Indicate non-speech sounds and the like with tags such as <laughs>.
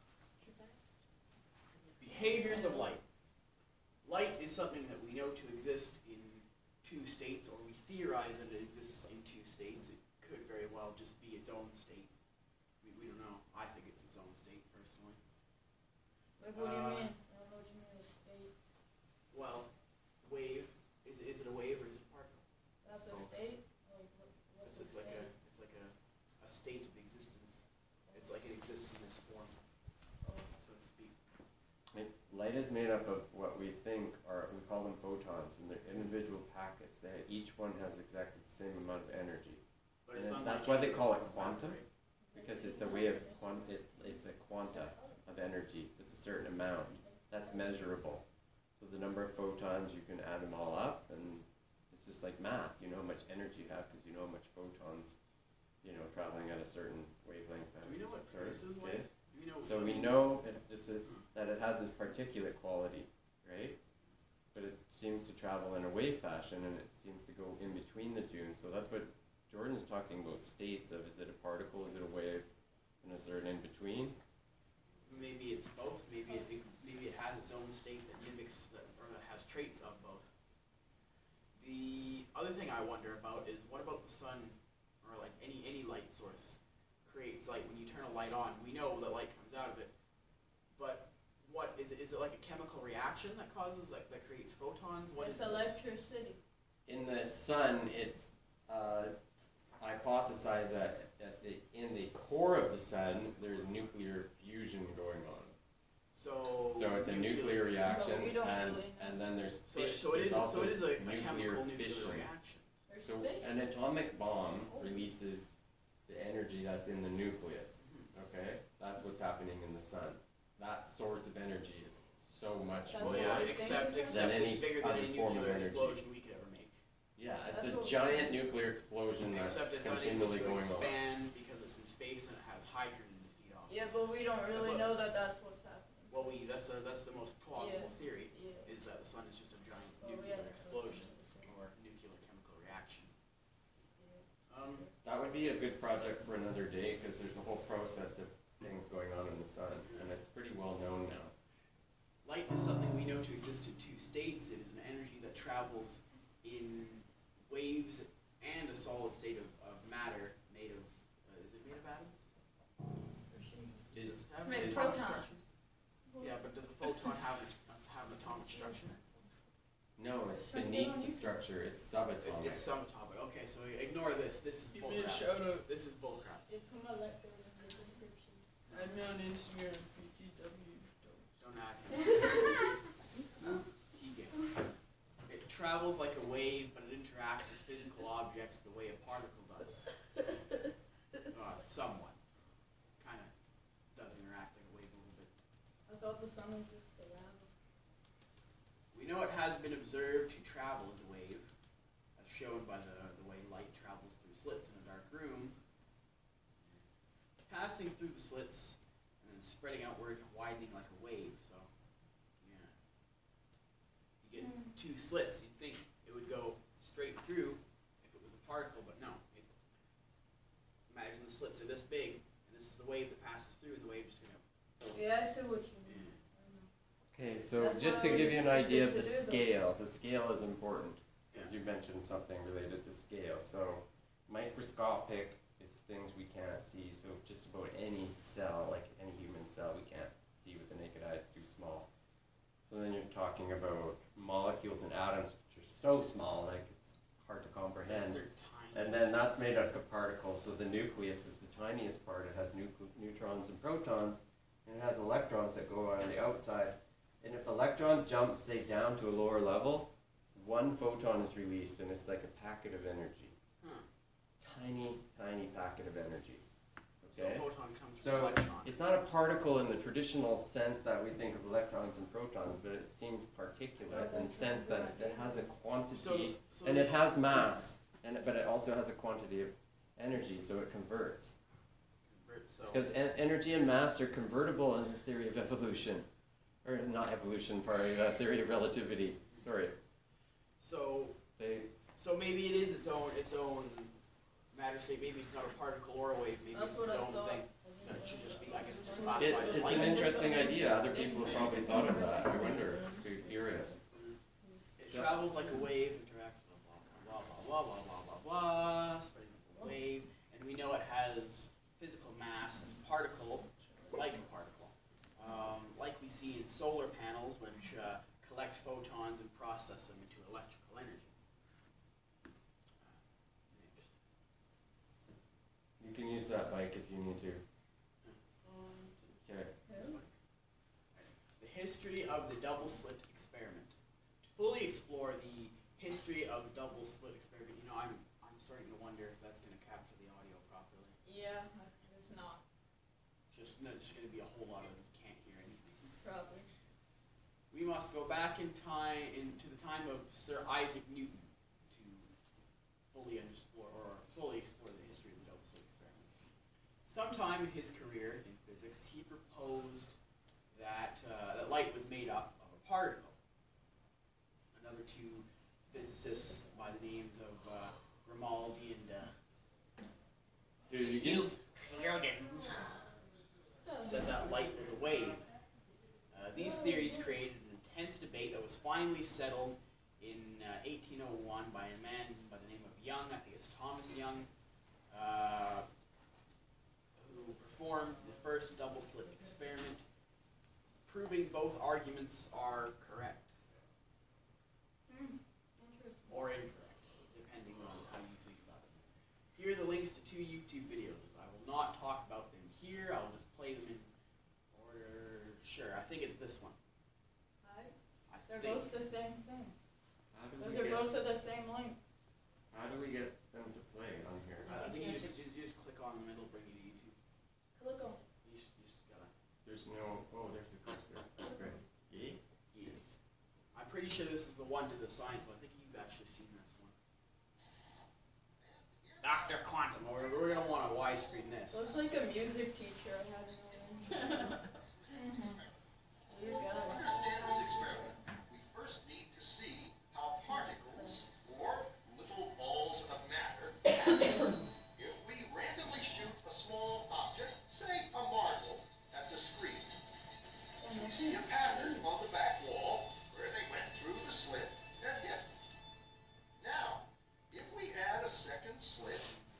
Behaviors of light. Light is something that we know to exist in two states, or we theorize that it exists in two states. It could very well just be its own state. We, we don't know. I think it's its own state, personally. Like, what do Uh, you mean? I don't know what you mean with state. Well, wave. Is, is it a wave or is it a particle? That's a Oh. state? Like, what, what's It's, it's a like a state? it's like a, a state of existence. It's like it exists in this form, Oh, so to speak. Like, Light is made up of what we think are, we call them photons, and they're individual packets. They, each one has exactly the same amount of energy. But And that's why they call it quantum. Because it's a way of quant, it's, it's a quanta of energy. It's a certain amount. That's measurable. So the number of photons, you can add them all up, and it's just like math. You know how much energy you have because you know how much photons, you know, traveling at a certain wavelength. Do we know what Sorry, produces okay? light? Do we know? So we know it just that that it has this particulate quality, right? But it seems to travel in a wave fashion, and it seems to go in between the two. And so that's what Jordan's talking about states of: is it a particle, is it a wave, and is there an in between? Maybe it's both. Maybe it maybe it has its own state that mimics that, or that has traits of both. The other thing I wonder about is what about the sun or like any any light source creates light when you turn a light on. We know that light comes out of it, is it like a chemical reaction that causes like that creates photons? What It's is this? electricity. In the sun, it's uh, hypothesized that at the, in the core of the sun, there's nuclear fusion going on. So So it's a nuclear reaction, we don't and, really and then there's So, fish. so it there's is. also So it is a, a nuclear chemical nuclear fission. reaction. There's So fish. an atomic bomb releases the energy that's in the nucleus. Okay, that's what's happening in the sun. That source of energy is so much That's more. what yeah, I except except Than it's any bigger than other any form of nuclear energy. explosion we could ever make. Yeah, it's That's a what- giant nuclear explosion that's Except it's unable continually to going on. expand because it's in space and it has hydrogen to feed off. Yeah, but we don't That's really what- know that that's what's happening. Well, we that's a, that's the most plausible Yeah. theory Yeah. is that the sun is just a giant Well, we nuclear haven't explosion or nuclear chemical reaction. Yeah. Um, That would be a good project for another day because there's a whole process of things going on in the sun, and it's pretty well known now. light is something we know to exist in two states. It is an energy that travels in waves and a solid state of, of matter made of uh, is it made of atoms? Is it Made of protons. Yeah, but does a photon have an, have an atomic structure? no, it's beneath the structure. It's It's, subatomic. it's subatomic. Okay, so ignore this. This is Give me a bullcrap. shout out. This is bullcrap. They put my lectures in the description. Add me on Instagram, PTW. Don't add him. He It travels like a wave, but it interacts with physical objects the way a particle does. <laughs> Uh, somewhat. Kind of does interact like a wave a little bit. I thought the sun was just around. We know it has been observed to travel as a wave, as shown by the, the way light travels through slits in a dark room, passing through the slits and then spreading outward, widening like a wave. So, yeah. You get Hmm. two slits, you'd think it would go straight through if it was a particle, but no. It, imagine the slits are this big, and this is the wave that passes through, and the wave just gonna. Yeah, I see what you mean. Yeah. I know. Okay, so That's just to give you an idea of the do, though. scale, the scale is important. Because Yeah. you mentioned something related to scale. So microscopic is things we can't see. So just about any cell, like any human cell, we can't see with the naked eye. It's too small. So then you're talking about molecules and atoms, which are so small, like it's hard to comprehend. They're tiny. And then that's made up of particles. So the nucleus is the tiniest part. It has nucle- neutrons and protons, and it has electrons that go on the outside. And if electron jumps, say, down to a lower level, one photon is released, and it's like a packet of energy. Huh. Tiny, tiny packet of energy. Okay? a photon comes So an electron. it's not a particle in the traditional sense that we think of electrons and protons, but it seems particulate in the sense that it has a quantity So, so and it has mass, and it, but it also has a quantity of energy, so it converts. So, Because en- energy and mass are convertible in the theory of evolution, or not evolution, sorry, the theory of relativity. Sorry, so, they. so maybe it is its own its own matter state. Maybe it's not a particle or a wave. Maybe That's it's its I own thought. thing. That it should just be. I guess it's just classified It, as it's light. an interesting idea. Other people have probably thought of that. I wonder. Be curious. It travels like a wave, interacts with blah blah blah blah blah blah blah blah blah, spreading with a wave, and we know it has physical mass as a particle, like a particle, um, like we see in solar panels, which uh, collect photons and process them into electrical energy. Next. You can use that bike if you need to. Okay. The history of the double slit experiment. To fully explore the history of the double slit experiment, you know, I'm, I'm starting to wonder if that's going to capture the audio properly. Yeah, it's not. Just, no, just going to be a whole lot of you can't hear anything. Probably. We must go back in time, into the time of Sir Isaac Newton to fully explore or fully explore the history of the double slit experiment. Sometime in his career in physics, he proposed that uh, that light was made up of a particle. Another two physicists by the names of uh, Grimaldi and uh, Huygens? Said that light was a wave. Uh, these theories created an intense debate that was finally settled in uh, 1801 by a man by the name of Young, I think it's Thomas Young, uh, performed the first double slit experiment, proving both arguments are correct. Hmm, interesting. or incorrect, depending on how you think about it. Here are the links to two YouTube videos. I will not talk about them here. I'll just play them in order. Sure, I think it's this one. I, they're both the same thing. Those are both of the same length. How do we get them to play on here? I think you just, you just click on them, it'll bring you to YouTube. Click on it. You just, you just gotta. There's no. Oh, there's the cursor. Okay. Yeah. Yes. I'm pretty sure this is the one to the science one. I think you've actually seen this one. Dr. Quantum, we're, we're gonna want to widescreen this. Looks like a music teacher I had in <laughs> slip.